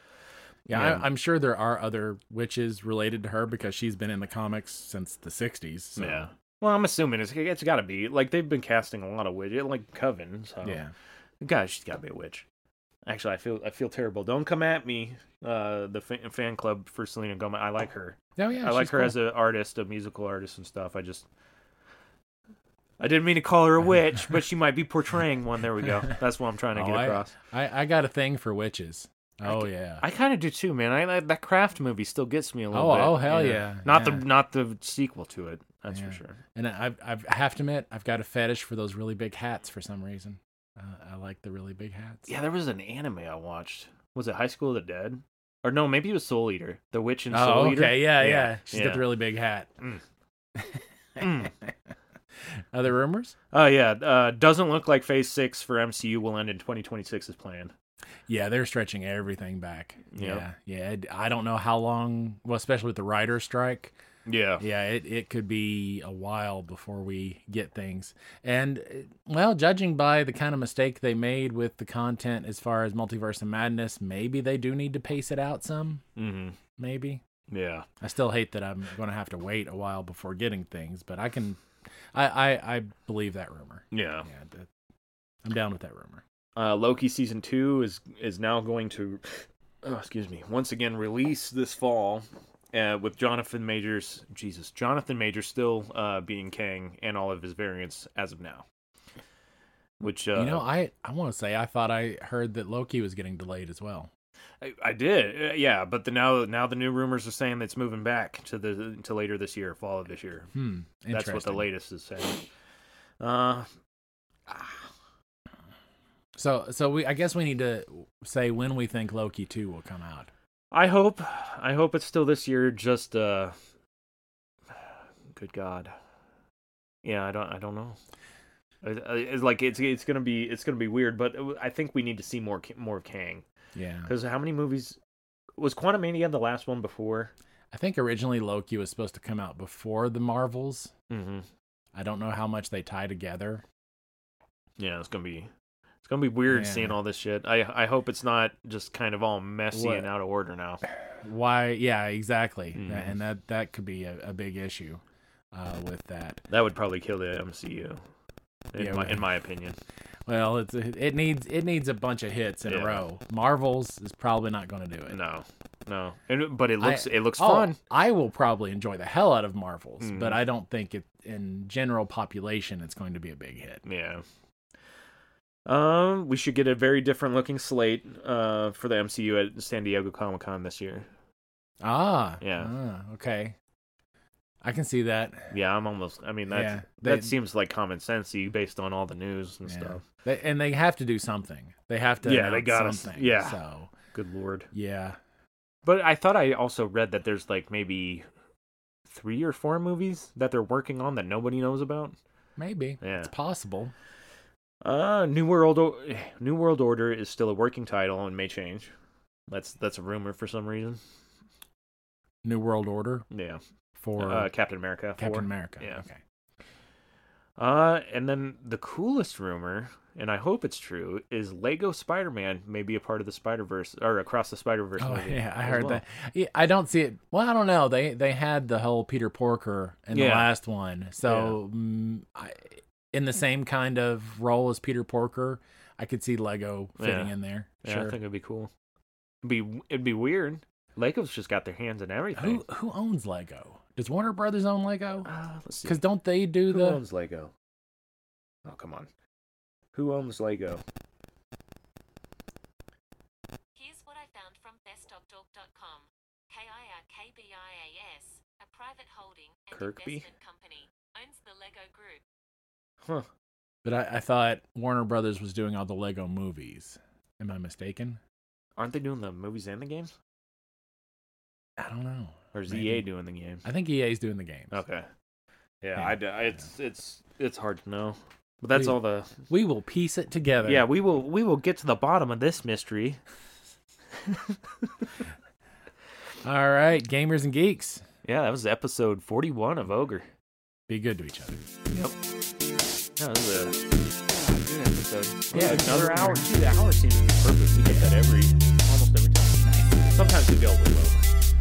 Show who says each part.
Speaker 1: Yeah,
Speaker 2: Yeah.
Speaker 1: I, I'm sure there are other witches related to her because she's been in the comics since the '60s. So,
Speaker 2: Yeah. Well, I'm assuming it's it's got to be like they've been casting a lot of witch like Coven, so
Speaker 1: yeah.
Speaker 2: God, she's got to be a witch. Actually, I feel I feel terrible. Don't come at me. Uh, the fan, fan club for Selena Gomez. I like her.
Speaker 1: Oh yeah,
Speaker 2: I like her as an artist, a musical artist and stuff. I just I didn't mean to call her a witch, but she might be portraying one. There we go. That's what I'm trying to get across.
Speaker 1: Oh, I, I I got a thing for witches. Oh yeah.
Speaker 2: I kind of do too, man. I, I that Craft movie still gets me a little
Speaker 1: Oh,
Speaker 2: bit.
Speaker 1: oh, hell yeah,
Speaker 2: Not
Speaker 1: yeah.
Speaker 2: the not the sequel to it. That's
Speaker 1: Yeah.
Speaker 2: for sure.
Speaker 1: and I, I've, I've, I have to admit, I've got a fetish for those really big hats for some reason. Uh, I like the really big hats.
Speaker 2: Yeah, there was an anime I watched. Was it High School of the Dead? Or no, maybe it was Soul Eater. The Witch and Soul
Speaker 1: Oh,
Speaker 2: Eater.
Speaker 1: okay. Yeah, yeah. She's
Speaker 2: yeah.
Speaker 1: got the really big hat.
Speaker 2: Mm.
Speaker 1: Other rumors?
Speaker 2: Oh yeah. Uh, doesn't look like Phase Six for MCU will end in 2026 as planned.
Speaker 1: Yeah, they're stretching everything back.
Speaker 2: Yeah.
Speaker 1: Yeah, yeah. it- I don't know how long. Well, especially with the writer strike.
Speaker 2: Yeah.
Speaker 1: Yeah, it it could be a while before we get things. And uh, well, judging by the kind of mistake they made with the content as far as Multiverse of Madness, maybe they do need to pace it out some.
Speaker 2: hmm
Speaker 1: Maybe.
Speaker 2: Yeah.
Speaker 1: I still hate that I'm going to have to wait a while before getting things, but I can. I I, I believe that rumor.
Speaker 2: Yeah.
Speaker 1: Yeah, that, I'm down with that rumor.
Speaker 2: Uh, Loki season two is is now going to, oh, excuse me, once again release this fall, uh, with Jonathan Majors, Jesus, Jonathan Majors still uh, being Kang and all of his variants as of now. Which uh,
Speaker 1: you know, I I want to say I thought I heard that Loki was getting delayed as well.
Speaker 2: I, I did, uh, yeah. But the now now the new rumors are saying it's moving back to the to later this year, fall of this year.
Speaker 1: Hmm.
Speaker 2: That's what the
Speaker 1: interesting.
Speaker 2: latest is saying. Uh,
Speaker 1: So so we I guess we need to say when we think Loki two will come out.
Speaker 2: I hope, I hope it's still this year. Just uh, good God, yeah. I don't, I don't know. I- I- It's like it's it's gonna be it's gonna be weird, but I think we need to see more K- more Kang
Speaker 1: Yeah.
Speaker 2: because how many movies was Quantum Mania the last one before?
Speaker 1: I think originally Loki was supposed to come out before the Marvels.
Speaker 2: Mm-hmm.
Speaker 1: I don't know how much they tie together.
Speaker 2: Yeah, it's gonna be it's gonna be weird
Speaker 1: Yeah.
Speaker 2: seeing all this shit. I I hope it's not just kind of all messy
Speaker 1: What?
Speaker 2: and out of order now.
Speaker 1: Why? Yeah, exactly.
Speaker 2: Mhm.
Speaker 1: That- And that that could be a, a big issue uh, with that.
Speaker 2: That would probably kill the MCU. In,
Speaker 1: Yeah,
Speaker 2: my,
Speaker 1: right.
Speaker 2: in my opinion,
Speaker 1: Well, it's it needs it needs a bunch of hits in
Speaker 2: Yeah.
Speaker 1: a row. Marvels is probably not going to do it.
Speaker 2: no, no. And, but it
Speaker 1: I-
Speaker 2: looks it looks
Speaker 1: oh,
Speaker 2: fun.
Speaker 1: I will probably enjoy the hell out of Marvels,
Speaker 2: Mhm.
Speaker 1: but I don't think it in general population it's going to be a big hit.
Speaker 2: Yeah. Um, we should get a very different looking slate uh for the MCU at San Diego Comic Con this year.
Speaker 1: Ah,
Speaker 2: Yeah.
Speaker 1: ah, okay, I can see that.
Speaker 2: Yeah, I'm almost. I mean, that
Speaker 1: Yeah, they-
Speaker 2: that seems like common sense to you based on all the news and
Speaker 1: Yeah.
Speaker 2: stuff.
Speaker 1: They, and they have to do something. They have to.
Speaker 2: Yeah, they
Speaker 1: announce
Speaker 2: gotta s-
Speaker 1: something.
Speaker 2: yeah.
Speaker 1: So
Speaker 2: Good lord.
Speaker 1: yeah,
Speaker 2: But I thought I also read that there's like maybe three or four movies that they're working on that nobody knows about.
Speaker 1: maybe
Speaker 2: Yeah.
Speaker 1: it's possible.
Speaker 2: Uh, New World o- New World Order is still a working title and may change. That's that's a rumor for some reason.
Speaker 1: New World Order
Speaker 2: Yeah.
Speaker 1: for
Speaker 2: uh, Captain America.
Speaker 1: Captain
Speaker 2: 4.
Speaker 1: America.
Speaker 2: Yeah.
Speaker 1: Okay.
Speaker 2: Uh, and then the coolest rumor, and I hope it's true, is Lego Spider-Man may be a part of the Spider-Verse or across the Spider-Verse
Speaker 1: Oh
Speaker 2: movie.
Speaker 1: yeah, I
Speaker 2: as
Speaker 1: heard
Speaker 2: well.
Speaker 1: that. Yeah, I don't see it. Well, I don't know. They they had the whole Peter Porker in the
Speaker 2: Yeah.
Speaker 1: last one, so mm, I, in the same kind of role as Peter Porker, I could see Lego fitting
Speaker 2: Yeah.
Speaker 1: in there.
Speaker 2: Yeah, I
Speaker 1: sure.
Speaker 2: think it'd be cool. Be it'd be weird. Lego's just got their hands in everything.
Speaker 1: Who who owns Lego? Does Warner Brothers own Lego?
Speaker 2: Uh, let's see.
Speaker 1: Because don't they do
Speaker 2: Who
Speaker 1: the?
Speaker 2: owns Lego? Oh come on. Who owns Lego?
Speaker 3: Here's what I found from bestofdog.com. KIRKBIAS, a private holding and
Speaker 2: Kirkby?
Speaker 3: investment company, owns the Lego Group.
Speaker 2: Huh.
Speaker 1: But I, I thought Warner Brothers was doing all the Lego movies. Am I mistaken?
Speaker 2: Aren't they doing the movies and the games?
Speaker 1: I don't know.
Speaker 2: Or is
Speaker 1: Maybe.
Speaker 2: EA doing the game?
Speaker 1: I think EA's doing the games.
Speaker 2: Okay. Yeah,
Speaker 1: Yeah.
Speaker 2: I d I it's it's it's hard to know. But that's
Speaker 1: We-
Speaker 2: all the
Speaker 1: We will piece it together.
Speaker 2: Yeah, we will we will get to the bottom of this mystery.
Speaker 1: All right, gamers and geeks,
Speaker 2: Yeah, that was episode 41 of Ogre.
Speaker 1: be good to each other.
Speaker 2: Yep. That was a good episode.
Speaker 1: Yeah,
Speaker 2: another
Speaker 1: good.
Speaker 2: hour. Dude, an hour seems perfect. We get that every almost every time. Sometimes we go a little over.